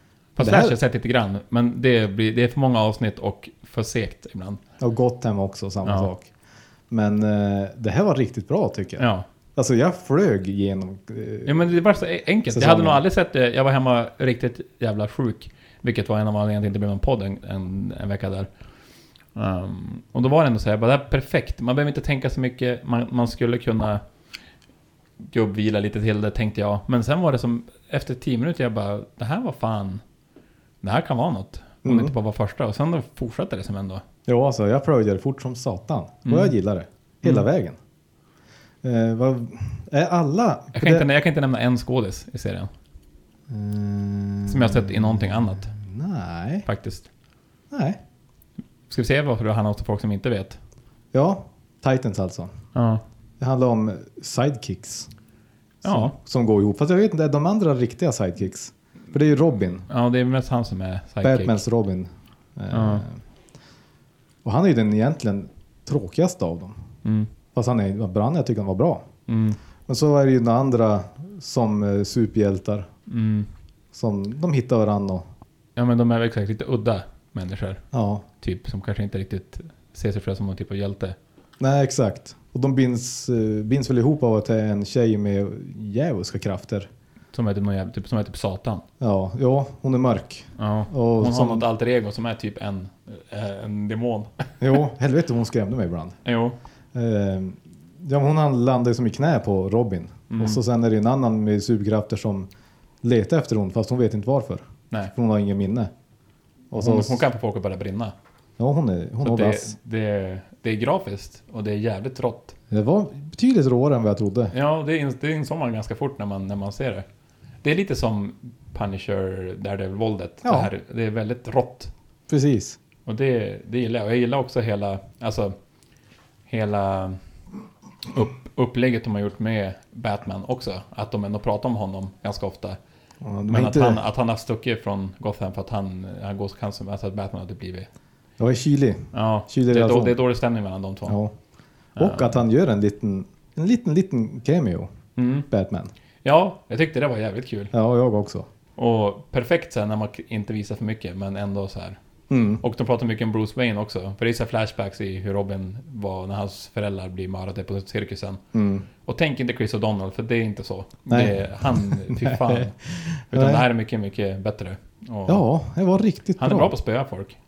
Fast Det Flash här- har jag sett lite grann, men det, blir, det är för många avsnitt och för segt ibland. Och Gotham också, samma Ja. sak. Men eh, det här var riktigt bra tycker jag. Ja. Alltså jag flög genom... eh, ja, men det var så e- enkelt. Jag hade Säsongen. nog aldrig sett det. Jag var hemma riktigt jävla sjuk, vilket var en av anledningarna till att det blev någon podd en, en, en vecka där. Ehm, och då var det ändå så här, bara, det här är perfekt. Man behöver inte tänka så mycket. Man, man skulle kunna gubbvila lite till det, tänkte jag. Men sen var det som, efter tio minuter, jag bara, det här var fan, det här kan vara något. Om Mm. det inte bara var första. Och sen då fortsatte det som ändå. Ja, alltså jag plöjde det fort som satan. Mm. Och jag gillade det. Hela Mm. vägen. Eh, vad, är alla... Jag kan, inte, jag kan inte nämna en skådis i serien. Eh, Som jag har sett i någonting annat, Nej, faktiskt. nej. Ska vi se varför det handlar om folk som inte vet? Ja, Titans alltså. Ja. Det handlar om sidekicks. Som, Ja, som går ihop. Fast jag vet inte, är de andra riktiga sidekicks? För det är ju Robin. ja det är mest han som är sidekick. Batmans Robin. Eh, Ja. Och han är ju den egentligen tråkigaste av dem. Mm. Fast han är, brann, jag tycker han var bra. Mm. Men så är det ju några andra som eh, superhjältar. Mm. Som de hittar varandra och, Ja, men de är väl exakt lite udda människor. ja. Typ, som kanske inte riktigt ser sig själv som någon typ av hjälte. Nej, exakt. Och de binds, eh, binds väl ihop av att det är en tjej med djävulska krafter. Som är typ, någon jävla, typ, som är typ Satan. Ja, ja, hon är mörk. Ja. Och Hon som, har något alter ego som är typ en, eh, en demon. Jo, helvete hon skrämde mig ibland. jo. Eh, ja, men hon landade som i knä på Robin. Mm. Och så sen är det en annan med superkrafter som letar efter hon fast hon vet inte varför. Nej. För hon har ingen minne. Och så, Hon, hon kan få folk att börja brinna. Ja, hon är, hon Så är att det, vass. det, det är grafiskt och det är jävligt rått. Det var betydligt råare än vad jag trodde. Ja, det, ins- det insåg man ganska fort när man, när man ser det. Det är lite som Punisher, Daredevil-våldet. Ja. Det, här, det är väldigt rått. Precis. Och det, det gillar jag. Jag gillar också hela, alltså, hela upp, upplägget de har gjort med Batman också. Att de ändå pratar om honom ganska ofta. Ja, de är Men inte, att, han, att han har stuckit från Gotham för att han, han går så cancer, alltså att Batman hade blivit... jag är kylig. Ja, det Kylig är, då, relation. det är dålig stämning mellan de två. Ja. Och Ja. att han gör en liten, en liten, liten cameo, Mm. Batman. ja, jag tyckte det var jävligt kul. Ja, och jag också. Och perfekt sen när man k- inte visar för mycket, men ändå så här. Mm. Och de pratar mycket om Bruce Wayne också. För det är så här flashbacks i hur Robin var när hans föräldrar blir mördade på cirkusen. Mm. Och tänk inte Chris O'Donnell, för det är inte så. Nej. Det är han, fy fan. Utan Nej. det här är mycket, mycket bättre. Och Ja, det var riktigt han är bra. bra på att spöa folk.